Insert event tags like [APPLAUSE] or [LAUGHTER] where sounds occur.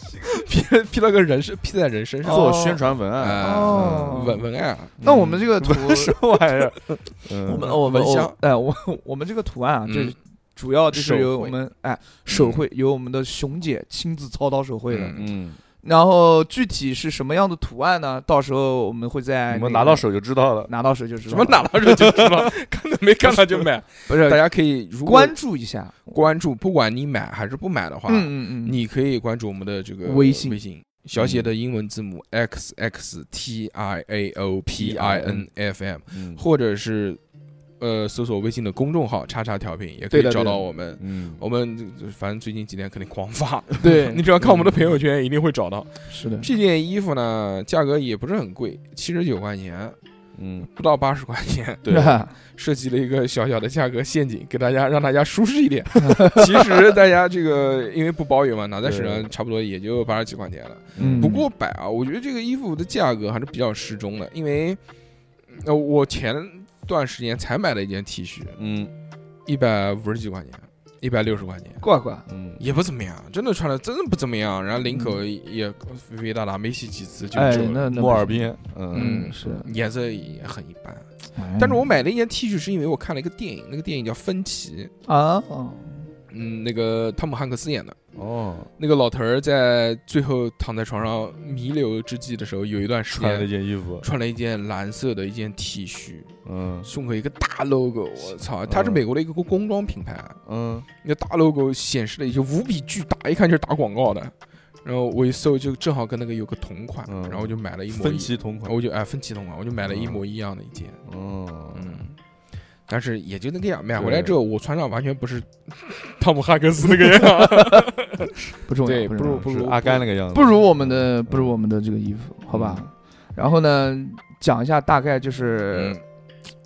P P 了个人是 P 在人身上，做宣传文案，啊哎哦文文案啊，那我们这个图，什么玩意儿？嗯我们我们蚊香哎，我我们这个图案啊，嗯就是主要就是由手绘我们哎手绘，由我们的熊姐亲自操刀手绘的。嗯嗯，然后具体是什么样的图案呢？到时候我们会在你那们个拿到手就知道 [LAUGHS] 了。拿到手就知什道么了。哪到这就知 [LAUGHS] 道，看 [LAUGHS] 到没看到就 [LAUGHS] 买，不是大家可以如果关注一下？关注，不管你买还是不买的话，嗯嗯嗯，你可以关注我们的这个微信微信。小写的英文字母 x x t i a o p i n f m，嗯或者是呃搜索微信的公众号“叉叉调频”，也可对以的找对的到我们。嗯我们呃反正最近几天肯定狂发，对 [LAUGHS] 你只要看我们的朋友圈，一定会找到。是的，这件衣服呢，价格也不是很贵，七十九块钱， [LAUGHS] 嗯，不到八十块钱。对，设计了一个小小的价格陷阱，给大家让大家舒适一点。其实大家这个因为不包邮嘛，拿在手上对差不多也就八十几块钱了。嗯不过摆啊，我觉得这个衣服的价格还是比较适中的，因为呃我前段时间才买了一件 T 恤，嗯一百五十几块钱，一百六十块钱，挂挂，嗯，也不怎么样，真的穿的真的不怎么样。然后领口也呃肥肥大大，没洗几次就哎皱，了，那莫尔，宾，嗯嗯是哎颜色也很一般。那但是我买那件 T 恤是因为我看了一个电影，那个电影叫《分歧》，啊，哦嗯，那个汤姆汉克斯演的。哦，那个老头儿在最后躺在床上弥留之际的时候，有一段时穿了间件衣服，穿了一件蓝色的一件 T 恤，嗯胸口一个大 logo，我操！它是美国的一个工装品牌啊，嗯，那大 logo 显示了一些无比巨大，一看就是打广告的。然后我一搜就正好跟那个有个同款，嗯然后我就买了一模一，分歧同款，我就哎分歧同款，我就买了一嗯模一样的一件，哦，嗯。但是也就那个样，买回来之后我穿上完全不是 [LAUGHS] 汤姆汉克斯那个样，不重要，对，不不重要如不是如阿甘那个样子，嗯不如我们的不如我们的这个衣服，好吧？嗯然后呢，讲一下大概就是嗯